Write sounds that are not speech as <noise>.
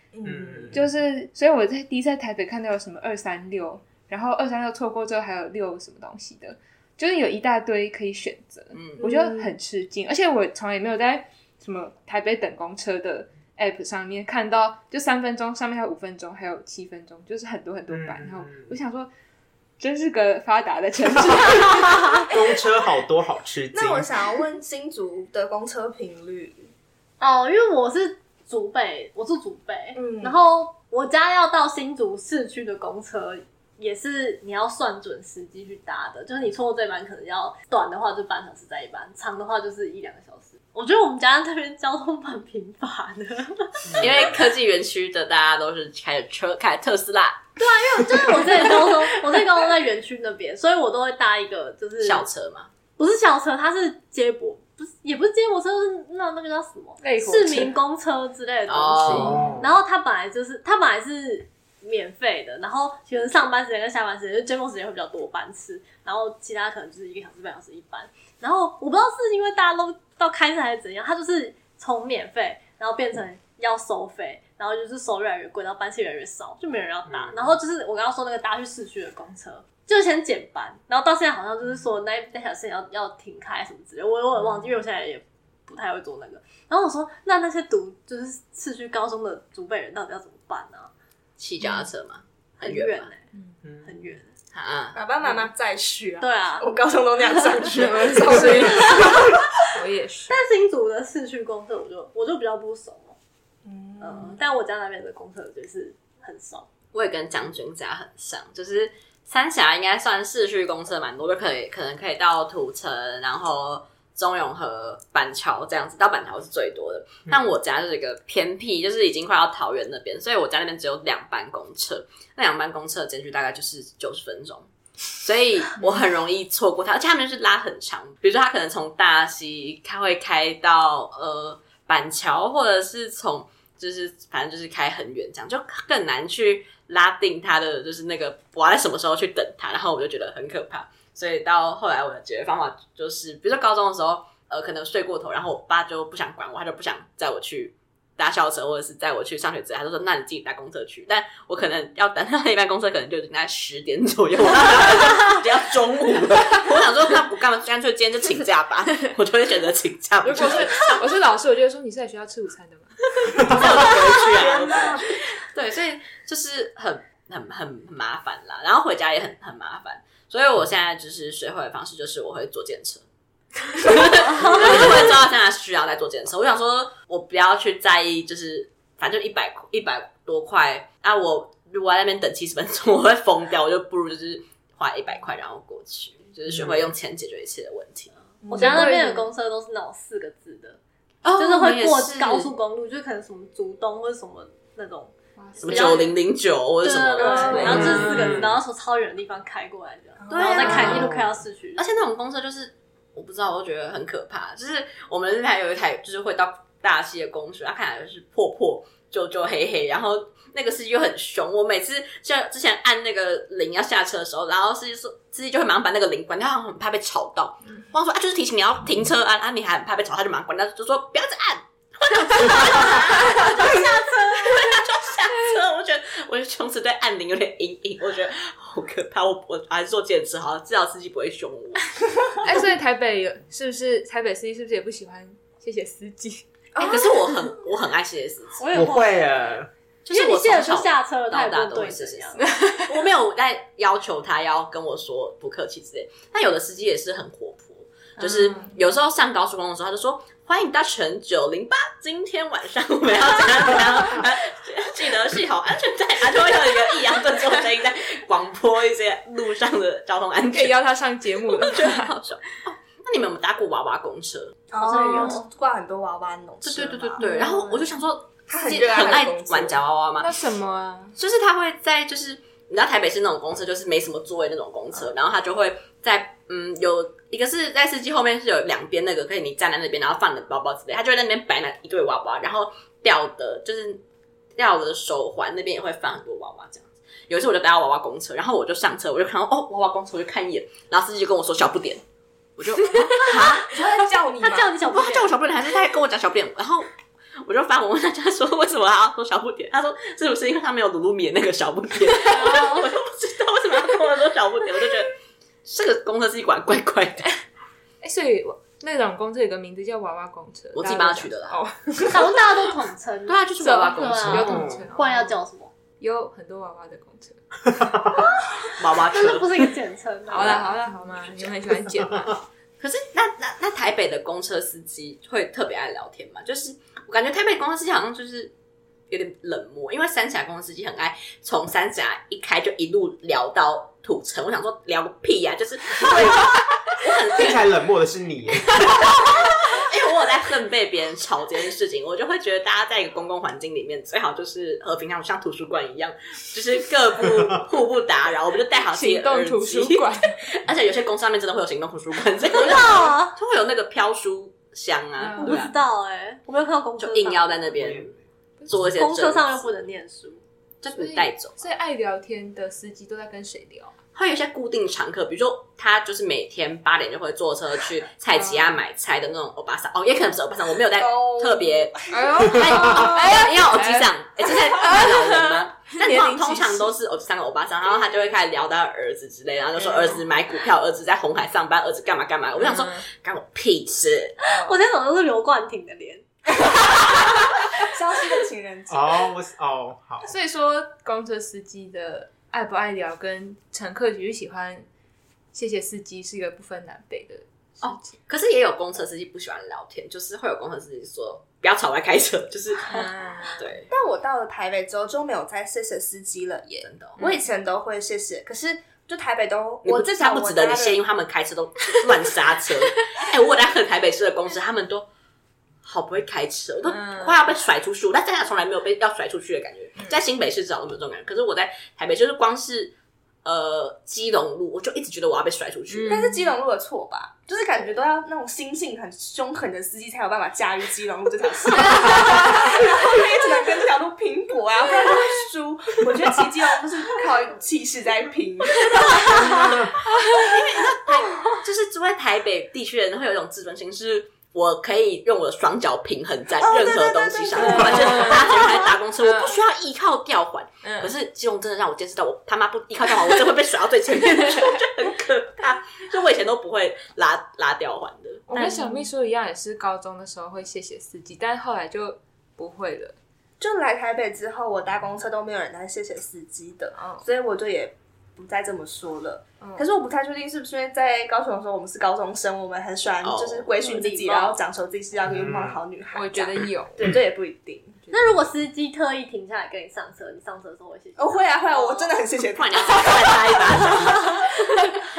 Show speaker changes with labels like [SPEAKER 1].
[SPEAKER 1] 嗯，
[SPEAKER 2] 就是，所以我在第一次在台北看到有什么二三六，然后二三六错过之后还有六什么东西的，就是有一大堆可以选择，
[SPEAKER 3] 嗯
[SPEAKER 2] 我就很吃惊，而且我从来没有在什么台北等公车的 app 上面看到，就三分钟上面还有五分钟，还有七分钟，就是很多很多版，
[SPEAKER 1] 嗯
[SPEAKER 2] 然后我想说，真是个发达的城
[SPEAKER 1] <laughs>
[SPEAKER 2] 市，
[SPEAKER 1] 公车好多好吃惊。
[SPEAKER 4] 那我想要问新竹的公车频率，
[SPEAKER 5] 哦，因为我是竹北，我住竹北，
[SPEAKER 4] 嗯
[SPEAKER 5] 然后我家要到新竹市区的公车也是你要算准时机去搭的，就是你错过这班可能要短的话就半小时再一班，长的话就是一两个小时。我觉得我们家那边交通蛮频繁 <laughs> 的，嗯
[SPEAKER 3] 因为科技园区的大家都是开着车，开特斯拉
[SPEAKER 5] 就是我在高中，我在高中在园区那边，所以我都会搭一个就是
[SPEAKER 3] 校车嘛，
[SPEAKER 5] 不是小车，它是接驳，不是也不是接驳车，是那那个叫什么
[SPEAKER 2] 类火车
[SPEAKER 5] 市民公车之类的东西。
[SPEAKER 3] 哦
[SPEAKER 5] 然后它本来就是它本来是免费的，然后其实上班时间跟下班时间就尖峰时间会比较多班次，然后其他可能就是一个小时半小时一班。然后我不知道是因为大家都到开始还是怎样，它就是从免费然后变成要收费，然后就是收越来越贵，然后班次越来越少，就没有人要搭。
[SPEAKER 1] 嗯
[SPEAKER 5] 然后就是我刚刚说那个搭去市区的公车。就先减班，然后到现在好像就是说那一那条线要要停开什么之类的，我我也忘记，因为我现在也不太会做那个。然后我说，那那些读就是市区高中的祖辈人到底要怎么办呢、
[SPEAKER 3] 骑脚踏车嘛，
[SPEAKER 5] 很
[SPEAKER 3] 很
[SPEAKER 5] 远
[SPEAKER 3] 远嘛
[SPEAKER 5] 呢、
[SPEAKER 1] 嗯
[SPEAKER 5] 很远、
[SPEAKER 3] 啊，
[SPEAKER 4] 爸爸妈妈再去啊。
[SPEAKER 5] 对啊，
[SPEAKER 4] 我高中都那样上学， <laughs>
[SPEAKER 2] 所以我也是，
[SPEAKER 5] 但新竹的市区公厕我就我就比较不熟、哦，嗯、但我家那边的公厕就是很少。
[SPEAKER 3] 我也跟将军家很像，就是三峡应该算市区公车蛮多，就可以可能可以到土城，然后中永和、板桥这样子，到板桥是最多的。但我家就是一个偏僻，就是已经快要桃园那边，所以我家那边只有两班公车，那两班公车的间距大概就是九十分钟。所以我很容易错过它，而且他们就是拉很长，比如说他可能从大溪他会开到呃板桥，或者是从就是反正就是开很远，这样就更难去拉定他的就是那个我要在什么时候去等他，然后我就觉得很可怕。所以到后来我的解决方法就是，比如说高中的时候，呃，可能睡过头，然后我爸就不想管我，他就不想载我去搭校车或者是载我去上学之类，他就说那你自己搭公车去。但我可能要等到那班公车，可能就已经大概十点左右，比较中午了。我想说那不干嘛，干脆今天就请假吧，我就会选择请假。
[SPEAKER 2] 如果是我是老师，我就会说你是在学校吃午餐的吗？
[SPEAKER 3] 回去啊。对，所以就是很很很很麻烦啦，然后回家也很很麻烦，所以我现在就是学会的方式就是我会坐电车。我就会知道现在需要在坐检测。我想说，我不要去在意，就是反正一百一百多块啊，我如果在那边等七十分钟，我会疯掉。我就不如就是花一百块然后过去，就是学会用钱解决一切的问题。
[SPEAKER 5] 我家那边的公车都是那种四个字的，
[SPEAKER 3] 哦
[SPEAKER 5] 就是会过高速公路，就是可能什么竹东或者什么那种，
[SPEAKER 3] 什么九零零九或
[SPEAKER 5] 对
[SPEAKER 3] 者
[SPEAKER 5] 对
[SPEAKER 3] 什么之
[SPEAKER 5] 对对，
[SPEAKER 3] 类
[SPEAKER 5] 然后
[SPEAKER 3] 的，
[SPEAKER 5] 就是四个字，
[SPEAKER 1] 嗯
[SPEAKER 5] 然后从超远的地方开过来这样，
[SPEAKER 4] 对
[SPEAKER 5] 然后再
[SPEAKER 4] 啊
[SPEAKER 5] 开一路开到市区，
[SPEAKER 3] 而且那种公车就是我不知道，我觉得很可怕。就是我们那台有一台就是会到大溪的公车，它看起来就是破破旧旧黑黑，然后那个司机又很凶。我每次像之前按那个铃要下车的时候，然后司机说司机就会马上把那个铃关掉，他好像很怕被吵到。我想说啊，就是提醒你要停车啊，啊你还很怕被吵，他就马上关掉，就说不要再按。 <laughs> 我就下车，我就下车，我觉得我就从此对按铃有点阴影，我觉得好可怕。我我还是坐电车
[SPEAKER 5] 哦
[SPEAKER 3] 好，至少司机不会凶我。
[SPEAKER 2] 哎，所以台北有是不是台北司机是不是也不喜欢谢谢司机。
[SPEAKER 3] 哎、可是我很我很爱谢谢司机，
[SPEAKER 5] 我也
[SPEAKER 1] 我会啊，
[SPEAKER 3] 就
[SPEAKER 5] 因
[SPEAKER 3] 是
[SPEAKER 5] 为你
[SPEAKER 3] 我
[SPEAKER 5] 现在
[SPEAKER 3] 从小
[SPEAKER 5] 就下车了，他
[SPEAKER 3] 到
[SPEAKER 5] 也不
[SPEAKER 3] 大
[SPEAKER 5] 用
[SPEAKER 3] 都会
[SPEAKER 5] 对
[SPEAKER 3] 谢
[SPEAKER 5] 怎
[SPEAKER 3] 谢
[SPEAKER 5] 样
[SPEAKER 3] 司。机，我没有在要求他要跟我说不客气之类，但有的司机也是很活泼，就是
[SPEAKER 2] 嗯
[SPEAKER 3] 有时候上高速公路的时候，他就说。欢迎搭乘九零八，今天晚上我们要怎样怎样，呃 <laughs> 记得系好安全带，他就会有一个抑扬顿挫的声音在广播一些路上的交通安
[SPEAKER 2] 可以
[SPEAKER 3] 全，
[SPEAKER 2] 邀他上节目了
[SPEAKER 3] 我。觉得很好笑。哦那你们有没有搭过娃娃公车？
[SPEAKER 4] 好像有
[SPEAKER 5] 哦
[SPEAKER 4] 挂很多娃娃农
[SPEAKER 3] 对
[SPEAKER 4] 车
[SPEAKER 3] 对
[SPEAKER 4] 嘛，
[SPEAKER 3] 对对对。然后我就想说，
[SPEAKER 4] 他
[SPEAKER 3] 自
[SPEAKER 4] 很
[SPEAKER 3] 己
[SPEAKER 4] 热爱
[SPEAKER 3] 很
[SPEAKER 4] 他的
[SPEAKER 3] 爱
[SPEAKER 4] 工作
[SPEAKER 3] 玩夹娃娃嘛
[SPEAKER 2] 那，什么啊？
[SPEAKER 3] 就是他会在就是你知道台北市那种公车就是没什么座位那种公
[SPEAKER 4] 嗯
[SPEAKER 3] 车，然后他就会在嗯有一个是在司机后面是有两边那个可以你站在那边然后放你的包包之类，他就会在那边摆那一堆娃娃，然后吊的就是吊的手环那边也会放很多娃娃这样。子。有一次我就搭到娃娃公车，然后我就上车，我就看到哦娃娃公车，我就看一眼，然后司机就跟我说小不点，我就
[SPEAKER 4] 他在叫你吗，
[SPEAKER 5] 他叫你小
[SPEAKER 3] 我
[SPEAKER 5] 不
[SPEAKER 3] 不知道他叫我
[SPEAKER 5] 点，
[SPEAKER 3] 小不点，还是他跟我讲小不点，然后我就发文问大家说为什么他要说小不点？他说是不是因为他没有鲁鲁米的那个小不点？
[SPEAKER 5] 哦
[SPEAKER 3] <laughs> 我就不知道为什么要跟我说小不点，我就觉得这个公车司机管怪怪的。
[SPEAKER 2] 哎，所以我那种公车有个名字叫娃娃公车，
[SPEAKER 3] 我自己帮他取的啦 <laughs>
[SPEAKER 2] 哦，
[SPEAKER 5] 好像大家都统称，
[SPEAKER 3] 对啊，就是娃娃公
[SPEAKER 5] 对
[SPEAKER 2] 有
[SPEAKER 5] 啊
[SPEAKER 3] 车、
[SPEAKER 2] 统称，
[SPEAKER 5] 不然要叫什么？ <laughs>
[SPEAKER 2] 有很多娃娃的公车。
[SPEAKER 3] 娃娃
[SPEAKER 5] 但是
[SPEAKER 3] 车
[SPEAKER 5] 不。是一个简称
[SPEAKER 2] <laughs>
[SPEAKER 5] 啊吗？
[SPEAKER 2] 好啦好啦好嘛，你们很喜欢剪
[SPEAKER 3] <laughs>
[SPEAKER 2] 嘛？
[SPEAKER 3] 可是那那那台北的公车司机会特别爱聊天嘛？就是我感觉台北公车司机好像就是。有点冷漠，因为三峡公车司机很爱从三峡一开就一路聊到土城。我想说聊个屁呀、 <laughs> 就是
[SPEAKER 1] 听起来冷漠的是你
[SPEAKER 3] <laughs>
[SPEAKER 1] 耶，
[SPEAKER 3] 因为我有在恨被别人吵这件事情，我就会觉得大家在一个公共环境里面，最好就是和平常像图书馆一样，就是各不互不打扰，我们就带好自己
[SPEAKER 2] 行
[SPEAKER 3] 的耳
[SPEAKER 2] 动
[SPEAKER 3] 机。
[SPEAKER 2] 图书馆，
[SPEAKER 3] <laughs> 而且有些公司上面真的会有行动图书馆，
[SPEAKER 2] <laughs>
[SPEAKER 3] 所以
[SPEAKER 5] 不知道啊，
[SPEAKER 3] 就会有那个飘书箱啊，
[SPEAKER 5] 我
[SPEAKER 2] 嗯
[SPEAKER 5] 不
[SPEAKER 3] 对
[SPEAKER 5] 知
[SPEAKER 3] 啊，
[SPEAKER 5] 道哎，我没有看到公车
[SPEAKER 3] 就
[SPEAKER 5] 上，
[SPEAKER 3] 硬要在那边做一些
[SPEAKER 5] 公车
[SPEAKER 3] 政
[SPEAKER 5] 上
[SPEAKER 3] 治
[SPEAKER 5] 又不能念书，
[SPEAKER 3] 就是你带走。啊
[SPEAKER 2] <laughs> 所以爱聊天的司机都在跟谁
[SPEAKER 3] <laughs>
[SPEAKER 2] 聊啊？
[SPEAKER 3] 会有一些固定常客，比如说他就是每天八点就会坐车去菜吉
[SPEAKER 2] 嗯
[SPEAKER 3] 亚买菜的那种欧巴桑，哦，也可能不是欧巴桑，我没有在
[SPEAKER 4] 哦
[SPEAKER 3] 特别
[SPEAKER 2] 哎呦，
[SPEAKER 3] 哎哎要偶机上，哎，就是看老人
[SPEAKER 2] <laughs>
[SPEAKER 3] 吗？但
[SPEAKER 2] 年龄
[SPEAKER 3] 通通
[SPEAKER 2] 歧视
[SPEAKER 3] 常都是偶机上跟欧巴桑，然后他就会开始聊到儿子之类，然后就说儿子买股票，儿子在红海上班，儿子干嘛干嘛。我想说
[SPEAKER 2] 嗯
[SPEAKER 3] 干我屁事，
[SPEAKER 5] 我那种都是刘冠廷的脸，
[SPEAKER 4] 消失的情
[SPEAKER 1] <laughs>
[SPEAKER 4] 人节，
[SPEAKER 1] 哦，我哦好，
[SPEAKER 2] 所以说公车司机的爱不爱聊跟乘客喜不喜欢，谢谢司机是一个不分南北的事情。
[SPEAKER 5] 哦
[SPEAKER 3] 可是也有公车司机不喜欢聊天，就是会有公车司机说不要吵，我在开车，就是
[SPEAKER 2] 嗯
[SPEAKER 3] 对，
[SPEAKER 4] 但我到了台北之后就没有再谢谢司机了耶。
[SPEAKER 3] 真的哦。
[SPEAKER 4] 我以前都会谢谢，可是就台北都
[SPEAKER 3] 你不
[SPEAKER 4] 我至
[SPEAKER 3] 他
[SPEAKER 4] 少
[SPEAKER 3] 不
[SPEAKER 4] 我
[SPEAKER 3] 值得
[SPEAKER 4] 搭
[SPEAKER 3] 你
[SPEAKER 4] 的
[SPEAKER 3] 谢，因为他们开车都乱
[SPEAKER 4] <laughs>
[SPEAKER 3] 刹车。哎、我有在很台北市的公司，他们都好不会开车，我都
[SPEAKER 2] 嗯
[SPEAKER 3] 快要被甩出去。我在三峡从来没有被要甩出去的感
[SPEAKER 4] 嗯
[SPEAKER 3] 觉，在新北市至少都没有这种感觉。可是我在台北，就是光是呃基隆路，我就一直觉得我要被甩出去。
[SPEAKER 4] 但是基隆路的错吧，就是感觉都要那种心性很凶狠的司机才有办法驾驭基隆路这条 <laughs> 线，然后因为只能跟这条路拼搏啊，不然就会输。我觉得骑基隆路是靠一股气势在拼，
[SPEAKER 3] 就是住在台北地区的人会有一种自尊心，是我可以用我的双脚平衡在
[SPEAKER 4] 哦
[SPEAKER 3] 任何
[SPEAKER 4] 对对对
[SPEAKER 3] 东西上，
[SPEAKER 4] 对对对
[SPEAKER 3] 反正搭捷运还是搭公车，
[SPEAKER 2] 嗯
[SPEAKER 3] 我不需要依靠吊环。
[SPEAKER 2] 嗯
[SPEAKER 3] 可是基隆真的让我见识到，我他妈不依靠吊环，我真的会被甩到最前面，就很可怕。就我以前都不会拉拉吊环的，
[SPEAKER 2] 我跟小秘书一样，也是高中的时候会谢谢司机，但后来就不会了。
[SPEAKER 4] 就来台北之后，我搭公车都没有人在谢谢司机的，
[SPEAKER 2] 哦
[SPEAKER 4] 所以我就也不再这么说了。
[SPEAKER 2] 嗯
[SPEAKER 4] 可是我不太确定是不是因为在高雄的时候，我们是高中生，我们很喜欢
[SPEAKER 3] 哦
[SPEAKER 4] 就是规训自己，
[SPEAKER 5] 礼貌
[SPEAKER 4] 然后讲求自己是要一个拥抱好女孩。
[SPEAKER 2] 我觉得
[SPEAKER 4] 这样
[SPEAKER 2] 有，
[SPEAKER 4] 嗯
[SPEAKER 3] 哦
[SPEAKER 4] 对，这也不一定。
[SPEAKER 5] 那如果司机特意停下来跟你上车，你上车的时候会谢谢他
[SPEAKER 4] 哦，会啊会啊，我真的很谢谢
[SPEAKER 3] 不
[SPEAKER 4] 他
[SPEAKER 3] 然。你要再拉一把掌。